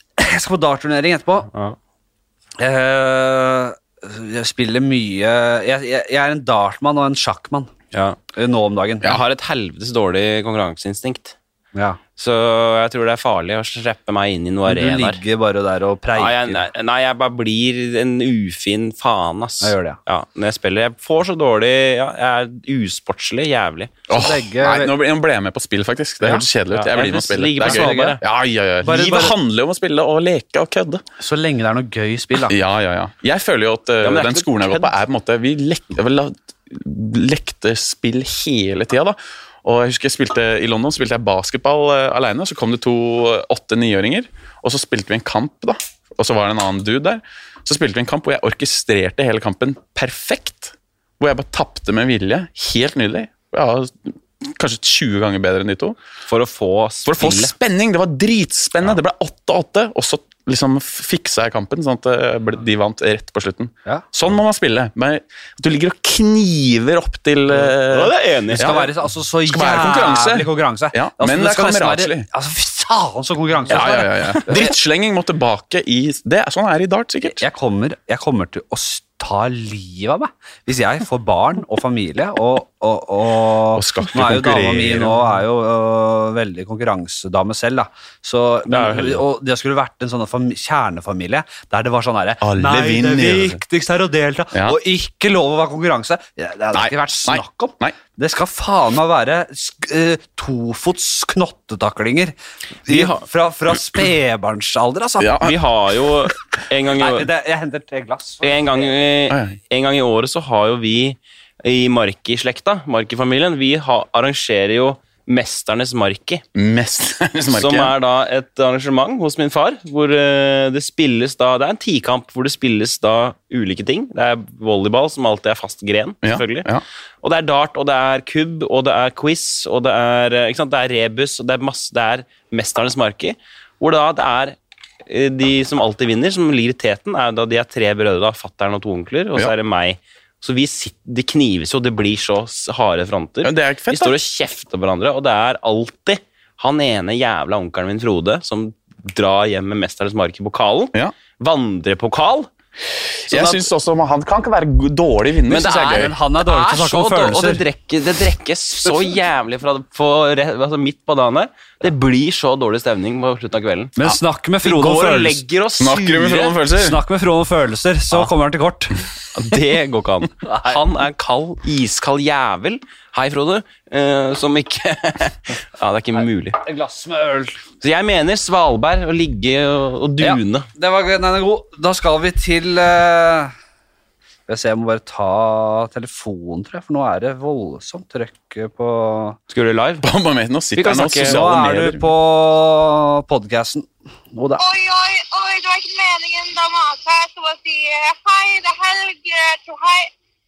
Jeg skal på dartturnering etterpå. Ja. Eh, jeg spiller mye jeg, jeg, jeg er en dartmann og en sjakkmann eh, nå om dagen. Jeg har et helvetes dårlig konkurranseinstinkt. Ja. Så jeg tror det er farlig å slippe meg inn i noen Men du arenaer. ligger bare der og Nei, preiker. jeg- nei, nei, jeg bare blir en ufin faen, ass. Jeg gjør det, ja. Når jeg spiller. Jeg får så dårlig ja, Jeg er usportslig jævlig. Åh, begge- nei, nå ble, nå ble jeg med på spill, faktisk. Det hørtes kjedelig ut. Ja, Jeg blir med jeg å spille. ligger på Det er gøy. Svalbard, Ja, ja, ja. Bare- Livet bare- handler jo om å spille og leke og kødde. Så lenge det er noe gøy spill, da. Ja, ja, ja. Jeg føler jo at eh, men det er den ikke skolen jeg har gått på, kødd. er på en måte Vi lekte, vel, la- lekte spill hele tida, da. Og jeg husker jeg spilte I London spilte jeg basketball eh, alene. Så kom det to eh, åtte-niåringer, og så spilte vi en kamp, da. Og så var det en annen dude der. Så spilte vi en kamp, og jeg orkestrerte hele kampen perfekt. Hvor jeg bare tapte med vilje. Helt nydelig. Ja, kanskje 20 ganger bedre enn de to. For å få For å få spillet. spenning! Det var dritspennende! Det ble 8-8, og så liksom fiksa jeg kampen, sånn at eh, ble- de vant rett på slutten. Ja. Sånn må man spille. Men at du ligger og kniver opp til eh, Ja, det er jeg enig i. Det skal være altså, så Skal være konkurranse. jævlig konkurranse. Ja, altså, men det er skal nesten være- kameratslig. Altså, fy faen, så konkurranse! ja, det skal ja, være. ja, ja. Drittslenging må tilbake i det, er- Sånn er det i dart, sikkert. jeg kommer, jeg kommer til å s- ta livet av meg hvis jeg får barn og familie. Og, og, og, Og skal ikke nå er jo dama mi konkurrere. nå er jo øh, veldig konkurransedame selv, da. Så, Det er jo men, heldig. og det skulle vært en sånn fam- kjernefamilie der det var sånn herre Alle Nei, vinner." det viktigste er å delta, Ja. og ikke lov å være konkurranse. Det det hadde Nei, ikke vært nei, snakk om. nei. Det skal faen meg være sk eh, tofots knottetaklinger i, Vi har- fra, fra spedbarnsalder, altså. Ja. Vi har jo en gang i Nei, år- det, jeg henter tre glass. En gang, i- en gang i året så har jo vi i Marki-slekta, Marki-familien, vi har, arrangerer jo Mesternes Marki, Mesternes merke. som er da et arrangement hos min far, hvor eh, det spilles da, det er en tikamp hvor det spilles da ulike ting. Det er volleyball, som alltid er fast gren, Ja, selvfølgelig. ja. Og det er dart, og det er kubb, og det er quiz, og det er, eh, ikke sant? Det er rebus, og det er masse, det er mesternes marker, hvor da det er eh, de som alltid vinner, som ligger i teten, er da de er tre brødre, da, fatteren og to onkler, og så Ja. er det meg. Så vi sitter, det knives jo, det blir så s- harde fronter. Ja, det er ikke fett, vi står og kjefter på hverandre, og det er alltid han ene jævla onkelen min, Frode, som drar hjem med mesternes marker-pokalen, Ja. vandrepokal, jeg at- synes også, Han kan ikke være g- dårlig vinner. Men det synes jeg er- er gøy. Men han er dårlig til å snakke om så dårlig, Og følelser. det drekker- det drekkes så jævlig fra, på, re- altså midt på dagen der. Det blir så dårlig stemning på slutten av kvelden. Men snakk med Vi Frode om går og følelser. legger oss Snakker du med Frode om sure. følelser? Snakk med Frode om følelser, så kommer han til kort. Det går ikke an. Han er en kald, iskald jævel. Hei, Frode. eh, som ikke Ja, det er ikke mulig. Et glass med øl. Så jeg mener Svalberg å ligge og, og dune. Det var, den er god. Da skal vi til eh, Skal Jeg se, jeg må bare ta telefonen, tror jeg, for nå er det voldsomt trøkk på Skal du gjøre det live? Bare moment, Nå sitter kan han og snakke- Nå sosiale er medier. du på podcasten. Og det er Oi, oi, oi, det var ikke meningen. Da matet jeg så å si eh, hei, det er helg, eh, to hei.